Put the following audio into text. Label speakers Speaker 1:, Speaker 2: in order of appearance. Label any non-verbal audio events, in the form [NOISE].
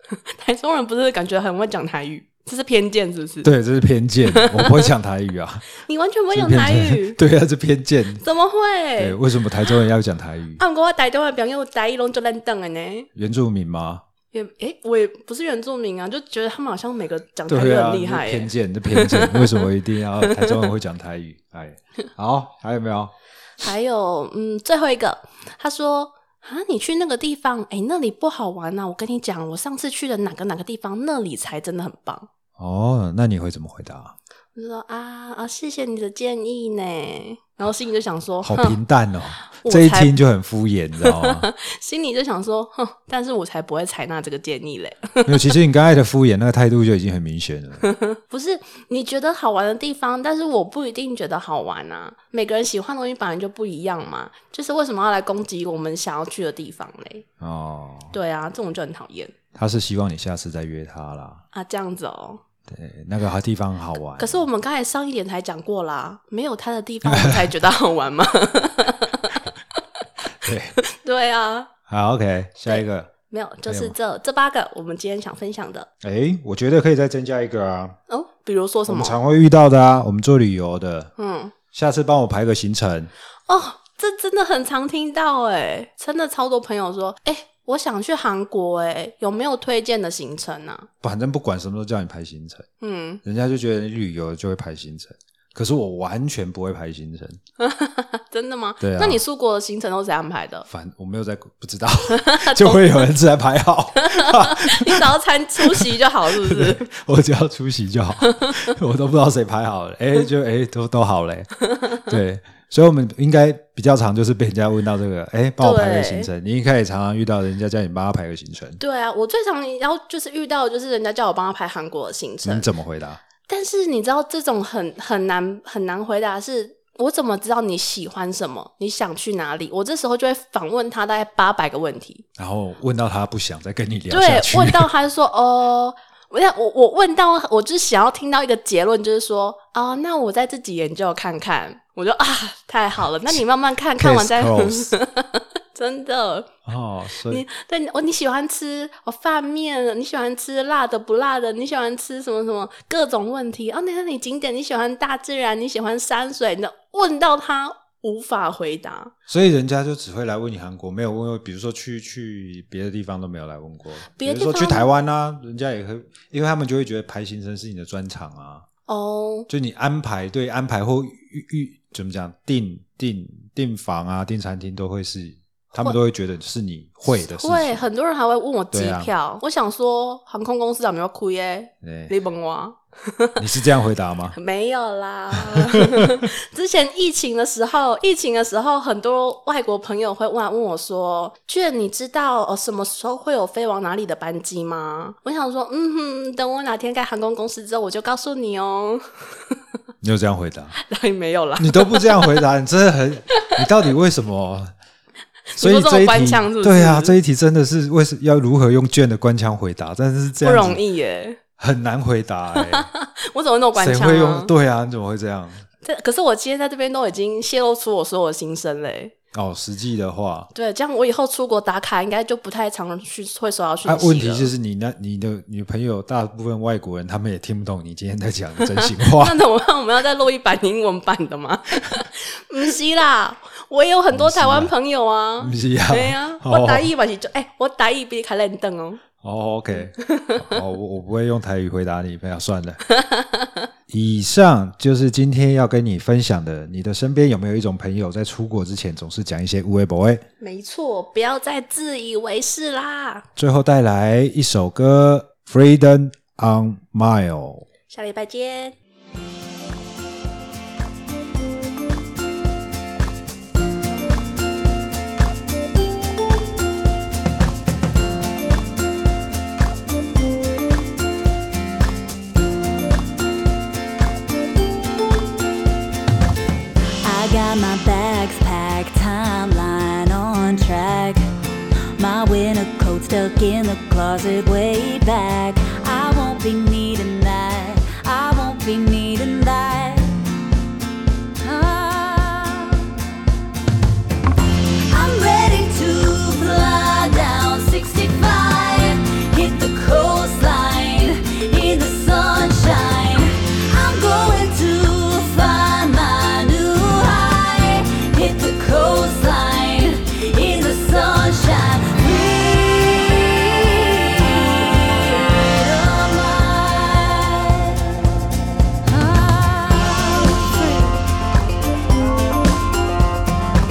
Speaker 1: 台中人不是感觉很会讲台语？这是偏见是不是？
Speaker 2: 对，这是
Speaker 1: [LAUGHS]
Speaker 2: 偏见，我不会讲台语啊。
Speaker 1: 你完全不会讲
Speaker 2: 这是
Speaker 1: 台
Speaker 2: 偏见，
Speaker 1: 语
Speaker 2: [LAUGHS] 对啊，这偏见。
Speaker 1: 怎么
Speaker 2: 对，
Speaker 1: 会？
Speaker 2: 为什么台中人要讲台语？
Speaker 1: 啊，我跟我台中的朋友台语拢就认得的呢。
Speaker 2: 原住民吗？
Speaker 1: 也诶、我也不是原住民啊，就觉得他们好像每个讲台语
Speaker 2: 对啊，
Speaker 1: 很厉害、
Speaker 2: 这
Speaker 1: 欸
Speaker 2: 偏见， [LAUGHS] 这偏见，为什么一定要台中人会讲
Speaker 1: [LAUGHS]
Speaker 2: 台语？哎，好，还有没有？
Speaker 1: 还有，嗯，最后一个，他说啊，你去那个地方，诶、那里不好玩啊。我跟你讲，我上次去的哪个哪个地方，那里才真的很棒。
Speaker 2: 哦，那你会怎么回答？
Speaker 1: 我就说啊啊，谢谢你的建议呢。然后心里就想说，
Speaker 2: 好
Speaker 1: 哼
Speaker 2: 平淡哦，
Speaker 1: [LAUGHS] 我
Speaker 2: 这一
Speaker 1: 才
Speaker 2: 听就很敷衍，你知道吗？
Speaker 1: [LAUGHS] 心里就想说，哼，但是我才不会采纳这个建议嘞。 [LAUGHS]
Speaker 2: 没有，其实你刚才的敷衍那个态度就已经很明显了。
Speaker 1: 不是你觉得好玩的地方，但是我不一定觉得好玩啊。每个人喜欢的东西本来就不一样嘛，就是为什么要来攻击我们想要去的地方嘞？
Speaker 2: 哦，
Speaker 1: 对啊，这种就很讨厌
Speaker 2: 他是希望你下次再约他啦。
Speaker 1: 啊，这样子哦。
Speaker 2: 对，那个地方好玩。
Speaker 1: 可是我们刚才上一点才讲过啦，没有他的地
Speaker 2: [LAUGHS]
Speaker 1: 方，我们才觉得好玩嘛。
Speaker 2: 对，
Speaker 1: 对啊，
Speaker 2: 好，OK，下一个。
Speaker 1: 没有，就
Speaker 2: 还有
Speaker 1: 是
Speaker 2: 吗
Speaker 1: 这这八个我们今天想分享的
Speaker 2: 哎，我觉得可以再增加一个啊，
Speaker 1: 哦，比如说
Speaker 2: 我
Speaker 1: 什
Speaker 2: 们
Speaker 1: 么？
Speaker 2: 常会遇到的啊，我们做旅游的，
Speaker 1: 嗯，
Speaker 2: 下次帮我排个行程。
Speaker 1: 哦，这真的很常听到哎、真的超多朋友说，哎、我想去韩国哎、有没有推荐的行程啊？
Speaker 2: 反正不管什么都叫你排行程，
Speaker 1: 嗯，
Speaker 2: 人家就觉得你旅游就会排行程。可是我完全不会排行程，
Speaker 1: 真的吗？
Speaker 2: 对啊？
Speaker 1: 那你出国的行程都是谁安排的 [LAUGHS]
Speaker 2: 反我没有在不知道， [LAUGHS] 就会有人自然排好。
Speaker 1: 你只要参出席就好，是不是？
Speaker 2: [LAUGHS] 我只要出席就好，我都不知道谁
Speaker 1: [LAUGHS]
Speaker 2: 排好了，哎、就哎、都都好嘞、对，所以我们应该比较常就是被人家问到这个，哎、帮我排个行程。你应该也常常遇到人家叫你帮他排个行程，
Speaker 1: 对啊，我最常然后就是遇到的就是人家叫我帮他排韩国的行程
Speaker 2: 你，怎么回答？
Speaker 1: 但是你知道这种很很难很难回答是。我怎么知道你喜欢什么？你想去哪里？我这时候就会反问他大概八百个问题，
Speaker 2: 然后问到他不想再跟你聊下
Speaker 1: 对，
Speaker 2: 去，
Speaker 1: 问到他就说哦，我要我我问到，我就是想要听到一个结论，就是说哦，那我再自己研究看看。我就啊，太好了，那你慢慢看
Speaker 2: Case
Speaker 1: 看完再
Speaker 2: closed
Speaker 1: [LAUGHS] 真的，
Speaker 2: 哦，所以
Speaker 1: 你对你哦，你喜欢吃哦饭面，你喜欢吃辣的不辣的，你喜欢吃什么什么各种问题哦。那那你景点你喜欢大自然，你喜欢山水，你问到他无法回答。
Speaker 2: 所以人家就只会来问你韩国，没有问过，比如说去去别的地方都没有来问过，比
Speaker 1: 别的
Speaker 2: 如
Speaker 1: 地
Speaker 2: 说
Speaker 1: 方
Speaker 2: 去台湾啊，人家也会，因为他们就会觉得排行程是你的专长啊。
Speaker 1: 哦，
Speaker 2: 就你安排对安排或预预怎么讲订订订房啊订餐厅都会是，他们都会觉得是你会的事
Speaker 1: 会
Speaker 2: 情。
Speaker 1: 很多人还会问我机
Speaker 2: 对啊
Speaker 1: 票，我想说航空公司有没有亏耶、
Speaker 2: 对，
Speaker 1: 你问我，
Speaker 2: 哎
Speaker 1: 啊
Speaker 2: 你是这样回答吗？
Speaker 1: [LAUGHS]
Speaker 2: [LAUGHS]
Speaker 1: 没有啦，之前疫情的时候，疫情的时候，很多外国朋友会问问我说：“卷，你知道呃什么时候会有飞往哪里的班机吗？”我想说，嗯哼，等我哪天开航空公司之后，我就告诉你哦。 [LAUGHS]
Speaker 2: 你有这样回答？
Speaker 1: 当然没有啦，
Speaker 2: 你都不这样回答，你真的很，你到底为什么？所以
Speaker 1: 你说这种
Speaker 2: 这一
Speaker 1: 官
Speaker 2: 题，
Speaker 1: 腔是不是
Speaker 2: 对啊，这一题真的是为什要如何用卷的官腔回答？但是这
Speaker 1: 不
Speaker 2: 样
Speaker 1: 容
Speaker 2: 子
Speaker 1: 易耶。
Speaker 2: 很难
Speaker 1: [LAUGHS]
Speaker 2: 回答、欸，
Speaker 1: 我怎么那么官
Speaker 2: 谁
Speaker 1: 腔
Speaker 2: 会用？
Speaker 1: 啊？
Speaker 2: 对啊，你怎么会这样？
Speaker 1: 这可是我今天在这边都已经泄露出我所有的心声嘞。
Speaker 2: 哦，实际的话，
Speaker 1: 对，这样我以后出国打卡应该就不太常去会收到讯息
Speaker 2: 啊
Speaker 1: 了、，
Speaker 2: 问题就是你那你的女朋友大部分外国人，他们也听不懂你今天在讲的真心话
Speaker 1: [LAUGHS] 那。怎么办？我们要再录一版英文版的吗？ [LAUGHS] 不是啦，我也有很多台湾朋友啊
Speaker 2: 不。是啊，
Speaker 1: 对呀、
Speaker 2: 哦
Speaker 1: 我打译嘛是就哎、我打译比凯练邓哦。
Speaker 2: 哦，OK，哦，我我不会用台语回答你，不要
Speaker 1: [LAUGHS]
Speaker 2: 算了。以上就是今天要跟你分享的。你的身边有没有一种朋友，在出国之前总是讲一些无为不为？
Speaker 1: 没错，不要再自以为是啦。
Speaker 2: 最后带来一首歌《Freedom on Mile》。
Speaker 1: 下礼拜见。
Speaker 3: I got my backpack timeline on track. My winter coat stuck in the closet way back. I won't be needing that. I won't be needing that. Ah. I'm ready to fly down 65, hit the coastline in the sunshine. I'm going to find my new high, hit the coastline in the sunshine. Freedom, I'm Ah, free.